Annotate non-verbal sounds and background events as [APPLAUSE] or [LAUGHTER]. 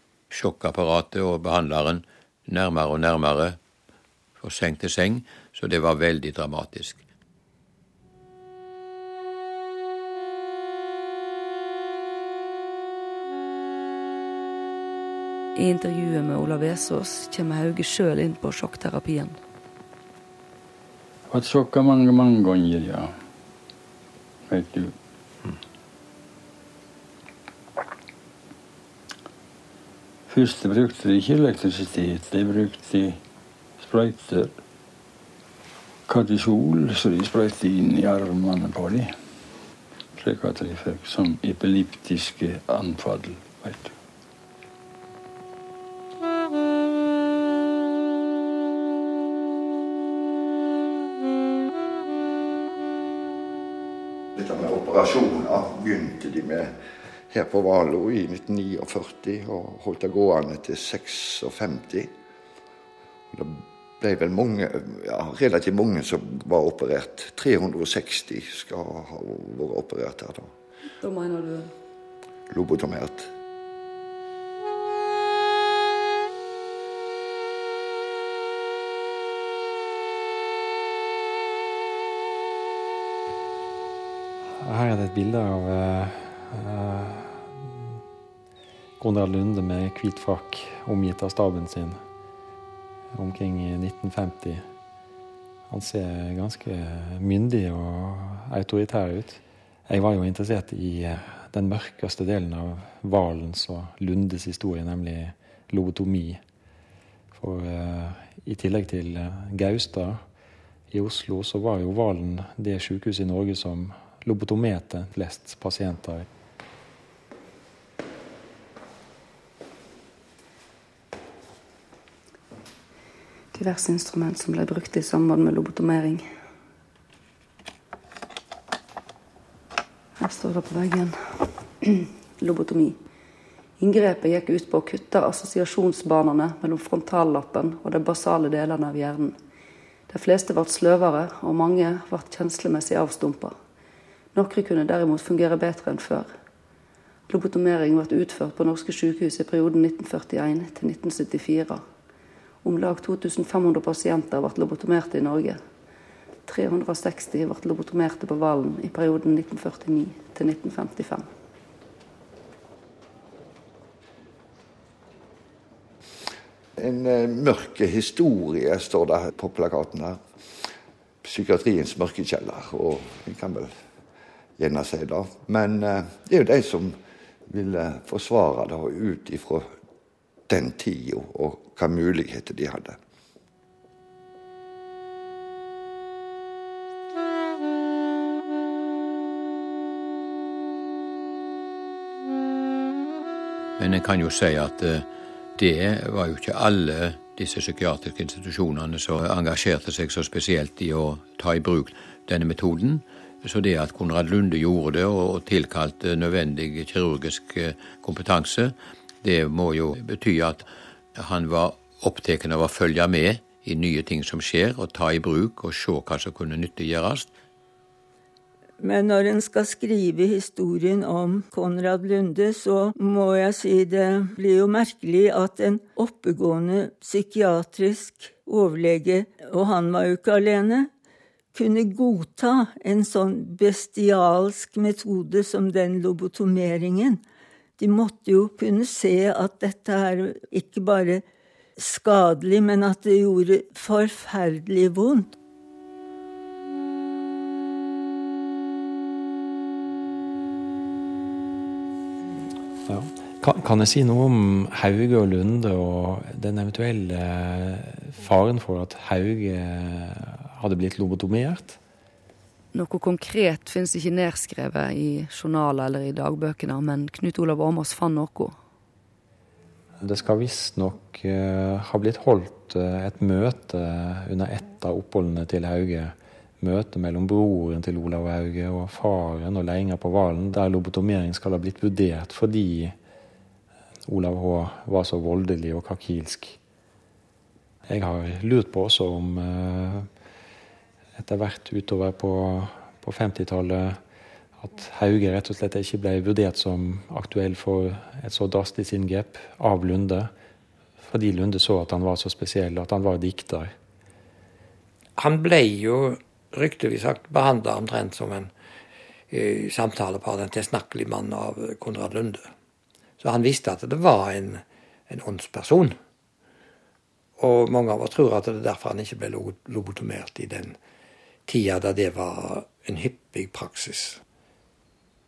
sjokkapparatet og behandleren nærmere og nærmere fra seng til seng, så det var veldig dramatisk. I intervjuet med Olav Vesaas kommer Hauge sjøl inn på sjokkterapien. Jeg har vært sjokka mange, mange ganger, ja. Vet du. Først brukte de ikke elektrisitet, de brukte sprøyter. Kortisol, så de sprøyte inn i armene på dem. Slik at de fikk sånn epileptiske anfall. Vet du. Dette med operasjoner begynte de med her på Valo i 1949 og holdt det gående til 56. Det ble vel mange, ja, relativt mange som var operert. 360 skal ha vært operert her da. Da mener du Lobotomert. Her er det et bilde av uh, Konrad Lunde med hvit frakk, omgitt av staben sin, omkring 1950. Han ser ganske myndig og autoritær ut. Jeg var jo interessert i den mørkeste delen av Valens og Lundes historie, nemlig lobotomi. For uh, i tillegg til Gaustad i Oslo så var jo Valen det sykehuset i Norge som lobotomerte flest pasienter. Diverse instrument som ble brukt i samband med lobotomering. Her står det på veggen [CLEARS THROAT] lobotomi. Inngrepet gikk ut på å kutte assosiasjonsbanene mellom frontallappen og de basale delene av hjernen. De fleste ble sløvere, og mange ble kjenslemessig avstumpa. Noen kunne derimot fungere bedre enn før. Lobotomering ble utført på norske sykehus i perioden 1941 til 1974. Om lag 2500 pasienter ble lobotomerte i Norge. 360 ble lobotomerte på Valen i perioden 1949 til 1955. En uh, mørke historie, står det på plakaten her. Psykiatriens mørkekjeller. Og vi kan vel gjerne si det. Men uh, det er jo de som ville forsvare det ut ifra den tida og hva muligheter de hadde. Men jeg kan jo si at uh, det var jo ikke alle disse psykiatriske institusjonene som engasjerte seg så spesielt i å ta i bruk denne metoden. Så det at Konrad Lunde gjorde det og tilkalte nødvendig kirurgisk eh, kompetanse, det må jo bety at han var opptatt av å følge med i nye ting som skjer, og ta i bruk og se hva som kunne nyttiggjøres. Men når en skal skrive historien om Konrad Lunde, så må jeg si det blir jo merkelig at en oppegående psykiatrisk overlege, og han var jo ikke alene, kunne godta en sånn bestialsk metode som den lobotomeringen. De måtte jo kunne se at dette er ikke bare skadelig, men at det gjorde forferdelig vondt. Ja. Kan, jeg si noe om Hauge og Lunde og den eventuelle faren for at Hauge hadde blitt lobotomert? Noe konkret finnes ikke nedskrevet i journaler eller i dagbøkene, men Knut Olav Åmås fant noe. Det skal visstnok uh, ha blitt holdt uh, et møte under ett av oppholdene til Hauge. Møte mellom broren til Olav Hauge og faren og Lenger på Valen, der lobotomering skal ha blitt vurdert fordi Olav H. var så voldelig og kakilsk. Jeg har lurt på også om uh, etter hvert utover på, på 50-tallet at Hauge rett og slett ikke ble vurdert som aktuell for et så drastisk inngrep av Lunde, fordi Lunde så at han var så spesiell, at han var dikter. Han ble jo ryktevis sagt behandla omtrent som en uh, samtalepar, en tilsnakkelig mann av Konrad Lunde. Så han visste at det var en, en åndsperson. Og mange av oss tror at det er derfor han ikke ble lobotomert i den tida da det var en hyppig praksis.